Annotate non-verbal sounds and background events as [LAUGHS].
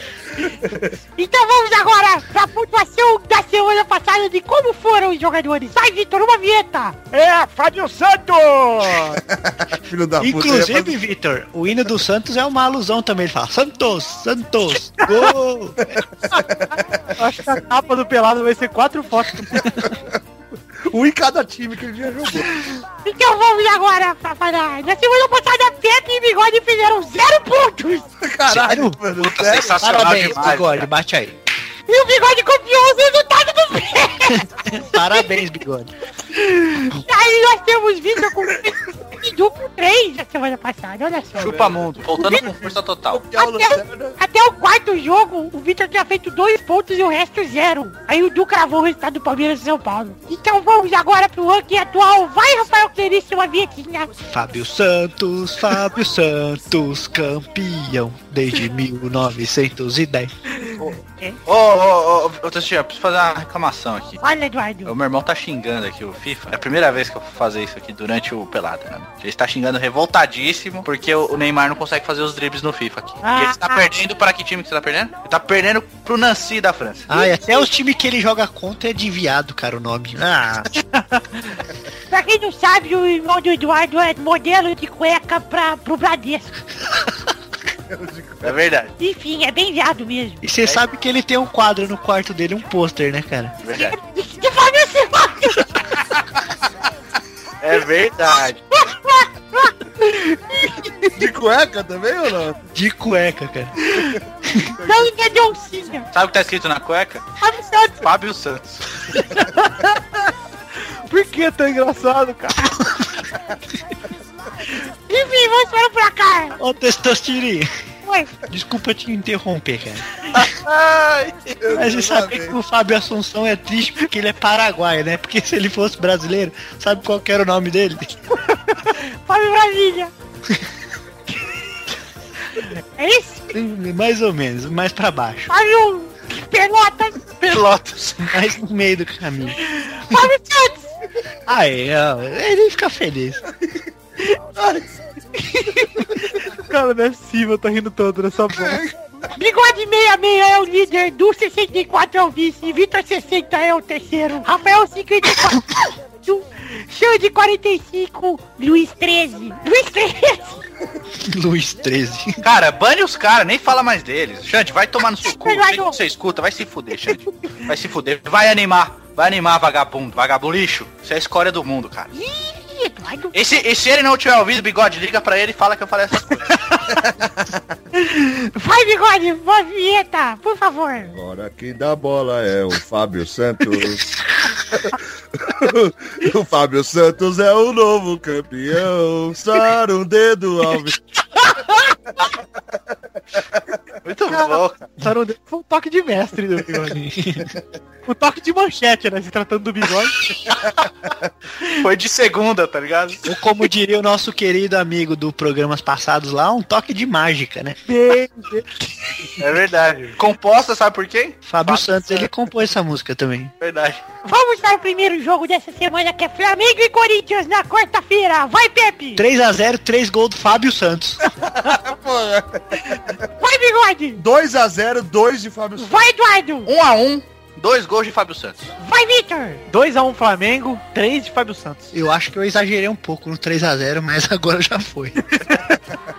Então vamos agora pra pontuação da semana passada de como foram os jogadores. Sai, Vitor, uma vinheta. É, Fábio Santos! Filho da Ah, puta. é ele Inclusive, Vitor, o hino do Santos é uma alusão também. Ele fala, Santos, Santos, [LAUGHS] gol! Eu acho que a capa do pelado vai ser quatro fotos. ia fazer Um em cada time que ele já jogou. Então vamos agora pra falar. Na semana passada, Pepe e Bigode fizeram zero pontos. Caralho, mano. Puta, sensacional Parabéns, demais. bigode, bate aí. E o Bigode copiou os resultados do Pepe. Parabéns, bigode. Aí nós temos Vitor com e Du com 3 na semana passada, olha só. Chupa mundo, voltando com força total. Até, até o quarto jogo, o Vitor tinha feito dois pontos e o resto zero. Aí o Du cravou o resultado do Palmeiras e São Paulo. Então vamos agora pro ranking atual. Vai, Rafael Clarice, uma vinhetinha. Fábio Santos, Fábio Santos, campeão desde 1910. Ô, ô, ô, ô, Tostinha, eu preciso fazer uma reclamação aqui. Olha, Eduardo. O meu irmão tá xingando aqui o FIFA. É a primeira vez que eu vou fazer isso aqui durante o pelado, né? Ele está xingando revoltadíssimo porque o o Neymar não consegue fazer os dribles no FIFA aqui. E ele está Ah. perdendo para que time que você tá perdendo? Ele tá perdendo pro Nancy da França. Ai, até os times que ele joga contra é de viado, cara, o nome. Ah, Pra quem não sabe, o irmão do Eduardo é modelo de cueca pra, pro Bradesco. É verdade, Enfim, é bem viado mesmo. e É. você sabe que ele tem um quadro no quarto dele, um pôster, né, cara? é [LAUGHS] verdade. Que família se assim, É verdade. De cueca também ou não? De cueca, cara. Não entendeu um cinza. Sabe o que tá escrito na cueca? Fábio Santos. Fábio Santos. Por que é tão engraçado, cara? Enfim, vamos para pra cá. Ô, Testostirinha. Oi. Desculpa te interromper, cara. Ai, Mas você sabe que o Fábio Assunção é triste porque ele é paraguaio, né? Porque se ele fosse brasileiro, sabe qual que era o nome dele? Fábio Brasília. É isso? Mais ou menos, mais pra baixo. Fábio Pelotas. Pelotas. Mais no meio do caminho. Fábio Santos. Ah, é, ó, ele fica feliz. Cara, não é possível, eu tô rindo todo nessa boca. Bigode 66 é o líder, Du 64 é o vice, Vitor 60 é o terceiro, Rafael 54, [COUGHS] Xande 45, Luiz 13. Luiz 13! Luiz 13. Cara, bane os caras, nem fala mais deles. Xande, vai tomar no seu cu. Sei que Você escuta, vai se fuder, Xande. Vai se fuder. Vai animar. Vai animar, vagabundo. Vagabundo lixo. Você é a escória do mundo, cara. Ih, Eduardo. E se, e se ele não tiver ouvido, bigode, liga pra ele e fala que eu falei essas coisas. Vai, Bigode, boa vinheta, por favor. Agora quem dá bola é o Fábio Santos. [LAUGHS] o Fábio Santos é o novo campeão. Sar um dedo, Alves. [LAUGHS] Muito bom. Sarundê foi um toque de mestre do bigode. O toque de manchete, né? Se tratando do bigode. Foi de segunda, tá ligado? Ou como diria o nosso querido amigo do programas passados lá, um toque de mágica, né? Bem, bem. É verdade. Composta, sabe por quem? Fábio Santos, ele compôs essa música também. Verdade. Vamos para o primeiro jogo dessa semana que é Flamengo e Corinthians na quarta-feira. Vai, Pepe! 3x0, 3 gols do Fábio Santos. Vai, Bigode! 2x0, 2 de Fábio Santos. Vai, Eduardo! 1 a 1 dois gols de Fábio Santos. Vai, Vitor! 2x1 Flamengo, 3 de Fábio Santos. Eu acho que eu exagerei um pouco no 3x0, mas [LAUGHS] agora já foi.